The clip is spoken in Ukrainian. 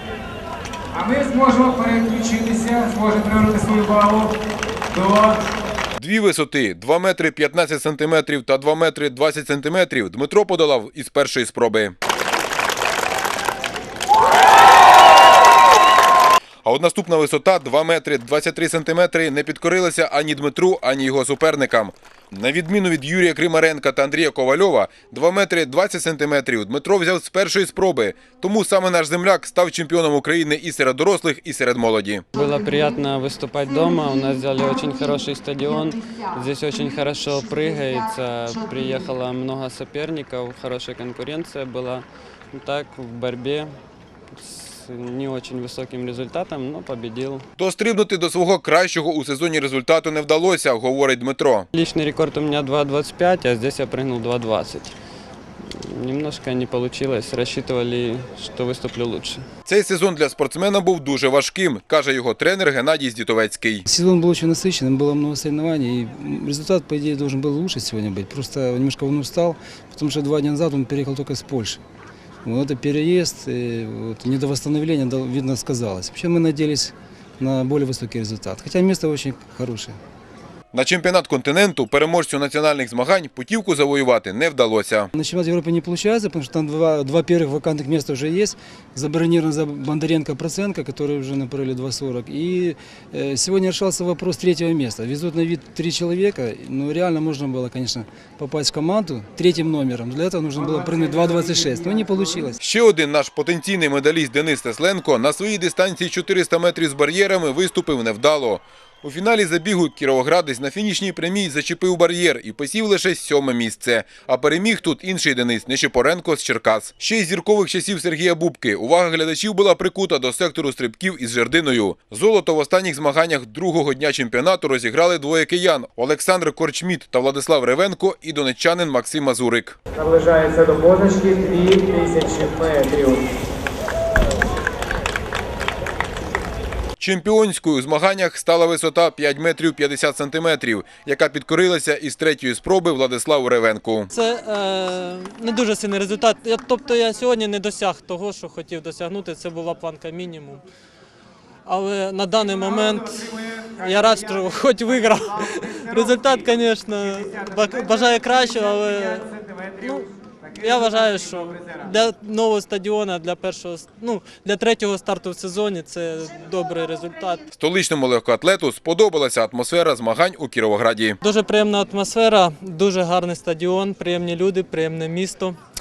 А ми зможемо переключитися, зможемо привернути свою увагу до Дві висоти 2 метри 15 сантиметрів та 2 метри 20 сантиметрів Дмитро подолав із першої спроби. А от наступна висота 2 метри 23 сантиметри не підкорилася ані Дмитру, ані його суперникам. На відміну від Юрія Кримаренка та Андрія Ковальова, 2 метри 20 сантиметрів Дмитро взяв з першої спроби. Тому саме наш земляк став чемпіоном України і серед дорослих, і серед молоді. Було приємно виступати вдома. У нас взяли дуже хороший стадіон. Тут дуже добре пригається. Приїхало багато суперників, хороша конкуренція була. Так в боротьбі не очень високим результатом, но победил. Дострибнути до свого кращого у сезоні результату не вдалося, говорить Дмитро. Лічний рекорд у мене 2,25, а здесь я прыгнул 2,20. Немножко не вийшло. рассчитывали, що виступлю краще. Цей сезон для спортсмена був дуже важким, каже його тренер Геннадій Здітовецький. Сезон був дуже насичений, було багато соревнований, і результат, по ідеї, должен був лучше сьогодні бути. Просто немножко він устав, тому що два дні назад він переїхав тільки з Польщі. Ну, вот переезд, и вот, недовосстановление, видно, сказалось. Вообще мы надеялись на более высокий результат. Хотя место очень хорошее. На чемпіонат континенту переможцю національних змагань путівку завоювати не вдалося. На чемпіонат Європи не виходить, тому що там два два перших вакантних місця вже є. Забронировано за Бондаренко Проценко, який вже э, на набрали 2,40. І е, сьогодні вирішився вопрос третього місця. Везуть на від три чоловіка. Ну реально можна було, звісно, потрапити в команду третім номером. Для цього потрібно було прийняти 2,26. Ну не вийшло. Ще один наш потенційний медаліст Денис Тесленко на своїй дистанції 400 метрів з бар'єрами виступив невдало. У фіналі забігу Кіровоградець на фінішній прямій зачепив бар'єр і посів лише сьоме місце. А переміг тут інший Денис Нечипоренко з Черкас. Ще з зіркових часів Сергія Бубки. Увага глядачів була прикута до сектору стрибків із жердиною. Золото в останніх змаганнях другого дня чемпіонату розіграли двоє киян – Олександр Корчміт та Владислав Ревенко і донеччанин Максим Мазурик. Наближається до позначки 2000 метрів. Чемпіонською у змаганнях стала висота 5 метрів 50 сантиметрів, яка підкорилася із третьої спроби Владиславу Ревенку. Це е, не дуже сильний результат. Я, тобто я сьогодні не досяг того, що хотів досягнути. Це була планка мінімум. Але на даний момент я рад, що хоч виграв. Результат, звісно, ба- бажаю кращого, але ну, я вважаю, що для нового стадіона, для першого, ну, для третього старту в сезоні це добрий результат. Столичному легкоатлету сподобалася атмосфера змагань у Кіровограді. Дуже приємна атмосфера, дуже гарний стадіон, приємні люди, приємне місто.